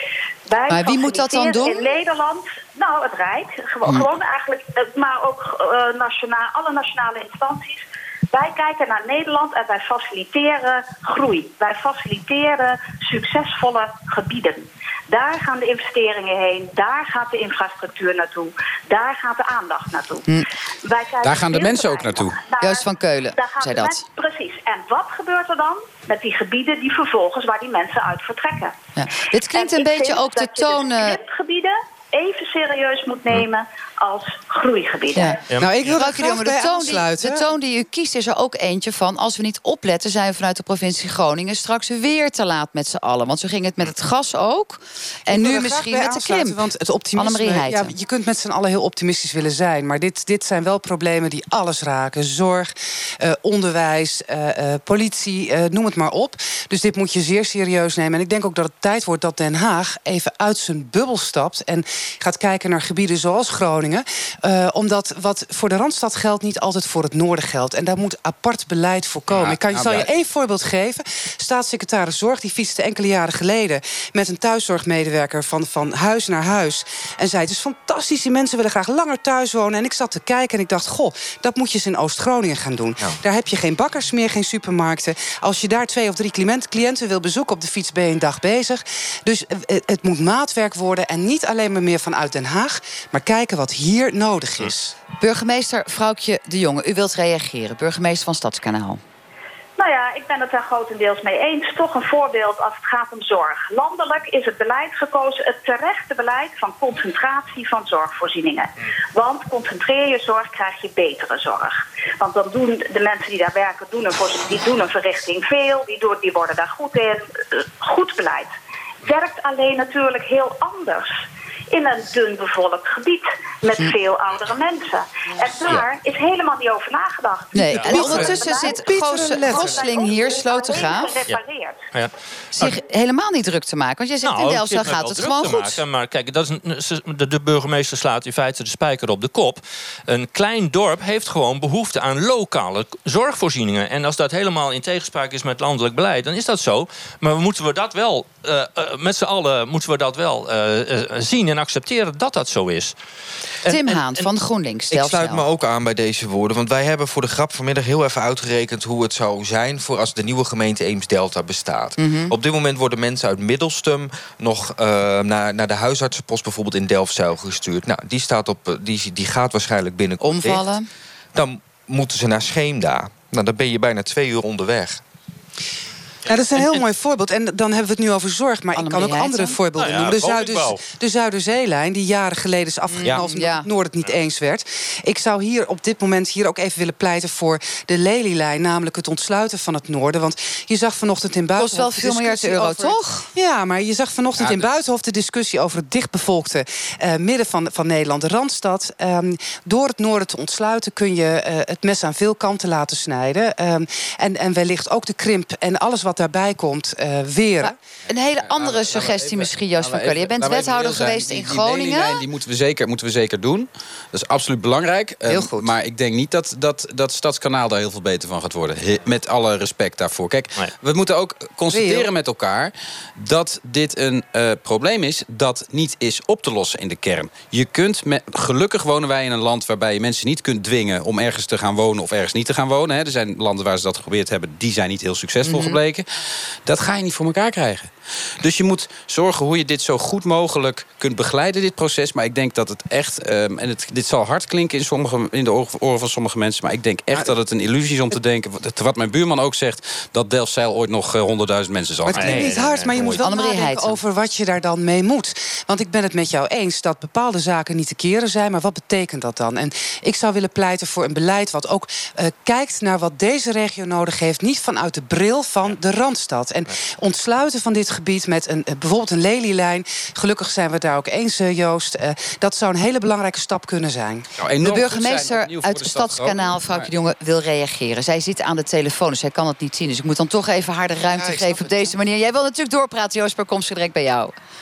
Wij maar wie moet dat dan doen? In Nederland, nou het Rijk, gewoon, gewoon eigenlijk, maar ook uh, nationaal, alle nationale instanties. Wij kijken naar Nederland en wij faciliteren groei. Wij faciliteren succesvolle gebieden. Daar gaan de investeringen heen, daar gaat de infrastructuur naartoe, daar gaat de aandacht naartoe. Hm. Wij daar gaan de mensen ook naartoe. Naar, Juist van Keulen, zei dat. Mensen, precies. En wat gebeurt er dan met die gebieden die vervolgens waar die mensen uit vertrekken? Ja. Dit klinkt een beetje ook de toon. Dus gebieden even serieus moet nemen als groeigebieden. Ja. Nou, ik wil dat jongen, de, toon die, de toon die u kiest is er ook eentje van... als we niet opletten, zijn we vanuit de provincie Groningen... straks weer te laat met z'n allen. Want zo ging het met het gas ook. En nu misschien met de klim. Want het optimisme, ja, je kunt met z'n allen heel optimistisch willen zijn... maar dit, dit zijn wel problemen die alles raken. Zorg, uh, onderwijs, uh, uh, politie, noem het maar op. Dus dit moet je zeer serieus nemen. En ik denk ook dat het tijd wordt dat Den Haag even uit zijn bubbel stapt... en gaat kijken naar gebieden zoals Groningen. Uh, omdat wat voor de Randstad geldt niet altijd voor het noorden geldt. En daar moet apart beleid voor komen. Ja, ik kan, nou, zal je één voorbeeld geven. Staatssecretaris Zorg die fietste enkele jaren geleden... met een thuiszorgmedewerker van, van huis naar huis. En zei, het is fantastisch, die mensen willen graag langer thuis wonen. En ik zat te kijken en ik dacht, goh, dat moet je eens in Oost-Groningen gaan doen. Ja. Daar heb je geen bakkers meer, geen supermarkten. Als je daar twee of drie cliënten wil bezoeken op de fiets... ben je een dag bezig. Dus uh, het moet maatwerk worden en niet alleen maar meer vanuit Den Haag... maar kijken wat hier nodig is. Burgemeester Vrouwtje de Jonge, u wilt reageren. Burgemeester van Stadskanaal. Nou ja, ik ben het daar grotendeels mee eens. Toch een voorbeeld als het gaat om zorg. Landelijk is het beleid gekozen, het terechte beleid van concentratie van zorgvoorzieningen. Want concentreer je zorg, krijg je betere zorg. Want dan doen de mensen die daar werken, doen een, die doen een verrichting veel, die, doen, die worden daar goed in. Goed beleid. Werkt alleen natuurlijk heel anders in een dun bevolkt gebied met hm. veel oudere mensen. En daar is helemaal niet over nagedacht. Nee, en ondertussen zit Gosling hier, Slotengraaf, ja. zich helemaal niet druk te maken. Want jij zegt nou, in Delfzijl gaat het gewoon goed. Maken, maar kijk, dat is een, de, de burgemeester slaat in feite de spijker op de kop. Een klein dorp heeft gewoon behoefte aan lokale zorgvoorzieningen. En als dat helemaal in tegenspraak is met landelijk beleid, dan is dat zo. Maar moeten we dat wel, uh, uh, met z'n allen moeten we dat wel uh, zien en accepteren dat dat zo is. Tim Haan van GroenLinks. Ik sluit me ook aan bij deze woorden. Want wij hebben voor de grap vanmiddag heel even uitgerekend... hoe het zou zijn voor als de nieuwe gemeente Eems-Delta bestaat. Mm -hmm. Op dit moment worden mensen uit Middelstum... nog uh, naar, naar de huisartsenpost bijvoorbeeld in Delfzijl gestuurd. Nou, die, staat op, die, die gaat waarschijnlijk binnenkort Omvallen. Dicht. Dan moeten ze naar Scheemda. Nou, dan ben je bijna twee uur onderweg. Ja, dat is een heel mooi voorbeeld. En dan hebben we het nu over zorg. Maar ik kan ook andere voorbeelden nou ja, noemen. De, de Zuiderzeelijn, die jaren geleden is afgehaald... omdat het Noord het niet eens werd. Ik zou hier op dit moment hier ook even willen pleiten voor de Lelylijn. Namelijk het ontsluiten van het Noorden. Want je zag vanochtend in Buitenhof... Kost wel veel miljard euro, over, toch? Ja, maar je zag vanochtend in Buitenhof de discussie... over het dichtbevolkte uh, midden van, van Nederland, de Randstad. Um, door het Noorden te ontsluiten kun je uh, het mes aan veel kanten laten snijden. Um, en, en wellicht ook de krimp en alles wat daarbij komt uh, weer. Maar een hele andere ja, suggestie even, misschien, Joost van Kullen. Je bent wethouder geweest in Groningen. Die, die moeten, we zeker, moeten we zeker doen. Dat is absoluut belangrijk. Heel goed. Um, maar ik denk niet dat, dat, dat Stadskanaal daar heel veel beter van gaat worden. He, met alle respect daarvoor. Kijk, nee. we moeten ook constateren Real. met elkaar... dat dit een uh, probleem is dat niet is op te lossen in de kern. Je kunt met, gelukkig wonen wij in een land waarbij je mensen niet kunt dwingen... om ergens te gaan wonen of ergens niet te gaan wonen. Hè. Er zijn landen waar ze dat geprobeerd hebben... die zijn niet heel succesvol mm -hmm. gebleken. Dat ga je niet voor elkaar krijgen. Dus je moet zorgen hoe je dit zo goed mogelijk kunt begeleiden, dit proces. Maar ik denk dat het echt, ehm, en het, dit zal hard klinken in, sommige, in de oren van sommige mensen... maar ik denk echt dat het een illusie is om te denken... wat mijn buurman ook zegt, dat Delfzijl ooit nog honderdduizend mensen zal Het klinkt niet hard, maar je moet wel nadenken over wat je daar dan mee moet. Want ik ben het met jou eens dat bepaalde zaken niet te keren zijn... maar wat betekent dat dan? En ik zou willen pleiten voor een beleid wat ook uh, kijkt naar wat deze regio nodig heeft... niet vanuit de bril van de Randstad. En ontsluiten van dit gebied met een, eh, bijvoorbeeld een lelielijn... gelukkig zijn we het daar ook eens, uh, Joost... Uh, dat zou een hele belangrijke stap kunnen zijn. Nou, de burgemeester uit het Stadskanaal, vrouwtje de Jonge, wil reageren. Zij zit aan de telefoon, dus zij kan het niet zien. Dus ik moet dan toch even haar de ruimte ja, geven op deze manier. Jij wil natuurlijk doorpraten, Joost, maar kom ze direct bij jou.